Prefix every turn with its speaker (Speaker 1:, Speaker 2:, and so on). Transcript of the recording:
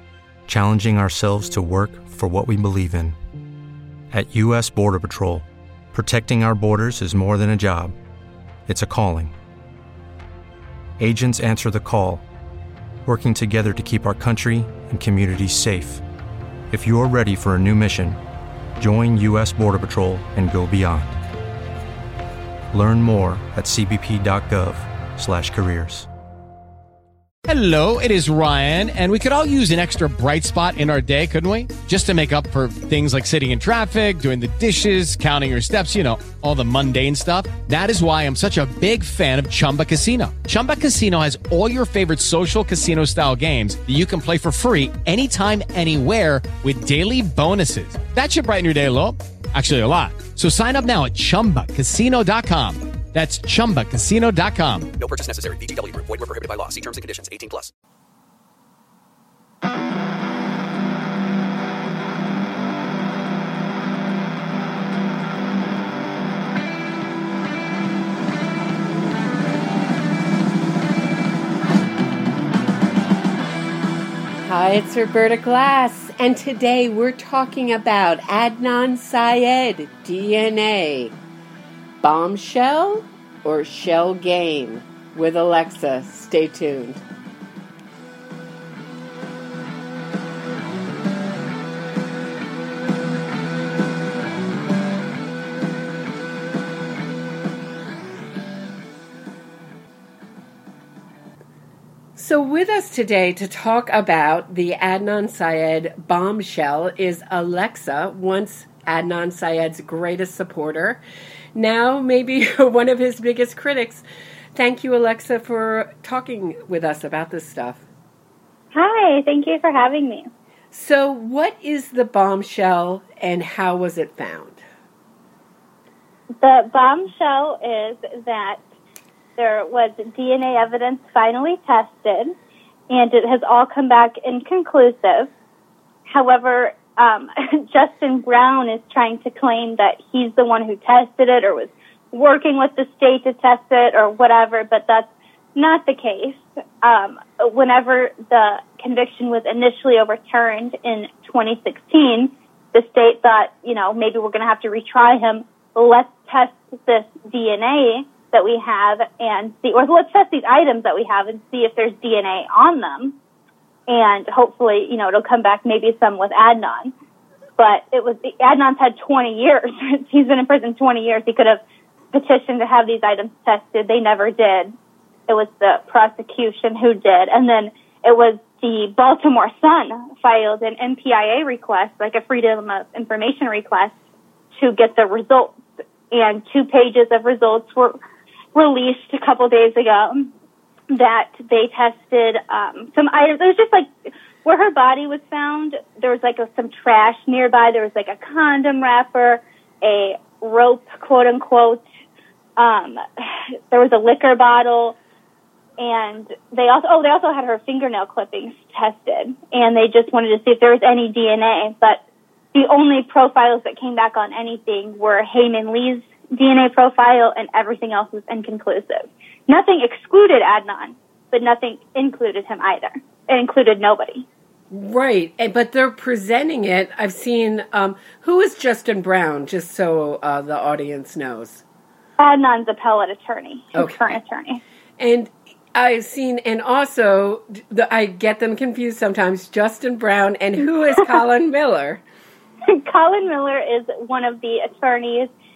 Speaker 1: challenging ourselves to work for what we believe in. At U.S. Border Patrol, protecting our borders is more than a job, it's a calling. Agents answer the call, working together to keep our country and communities safe. If you're ready for a new mission, join U.S. Border Patrol and go beyond. Learn more at cbp.gov/careers.
Speaker 2: Hello, it is Ryan, and we could all use an extra bright spot in our day, couldn't we? Just to make up for things like sitting in traffic, doing the dishes, counting your steps, you know, all the mundane stuff. That is why I'm such a big fan of Chumba Casino. Chumba Casino has all your favorite social casino style games that you can play for free anytime, anywhere with daily bonuses. That should brighten your day a little. Actually, a lot. So sign up now at chumbacasino.com. That's chumbacasino.com.
Speaker 3: No purchase necessary. VGW Group. Void were prohibited by law. See terms and conditions. 18 plus.
Speaker 4: Hi, it's Roberta Glass, and today we're talking about Adnan Syed DNA. Bombshell or shell game? With Alexa. Stay tuned. So, with us today to talk about the Adnan Syed bombshell is Alexa, once Adnan Syed's greatest supporter, now maybe one of his biggest critics. Thank you, Alexa, for talking with us about this stuff.
Speaker 5: Hi, thank you for having me.
Speaker 4: So, what is the bombshell and how was it found?
Speaker 5: The bombshell is that there was DNA evidence finally tested, and it has all come back inconclusive. However, um, Justin Brown is trying to claim that he's the one who tested it or was working with the state to test it or whatever, but that's not the case. Um, whenever the conviction was initially overturned in 2016, the state thought, you know, maybe we're going to have to retry him. Let's test this DNA that we have and see, or let's test these items that we have and see if there's DNA on them. And hopefully, you know, it'll come back maybe some with Adnan. But it was, Adnan's had 20 years. He's been in prison 20 years. He could have petitioned to have these items tested. They never did. It was the prosecution who did. And then it was the Baltimore Sun filed an MPIA request, like a Freedom of Information request, to get the results. And two pages of results were released a couple days ago that they tested um, some items. It was just like where her body was found. There was like a, some trash nearby. There was like a condom wrapper, a rope, quote unquote. Um, there was a liquor bottle, and they also oh they also had her fingernail clippings tested, and they just wanted to see if there was any DNA. But the only profiles that came back on anything were Hae Min Lee's DNA profile, and everything else was inconclusive. Nothing excluded Adnan, but nothing included him either. It included nobody.
Speaker 4: Right, but they're presenting it. I've seen um, who is Justin Brown, just so uh, the audience knows.
Speaker 5: Adnan's appellate attorney,
Speaker 4: Okay.
Speaker 5: current attorney.
Speaker 4: And I've seen, and also the, I get them confused sometimes. Justin Brown and who is Colin Miller?
Speaker 5: Colin Miller is one of the attorneys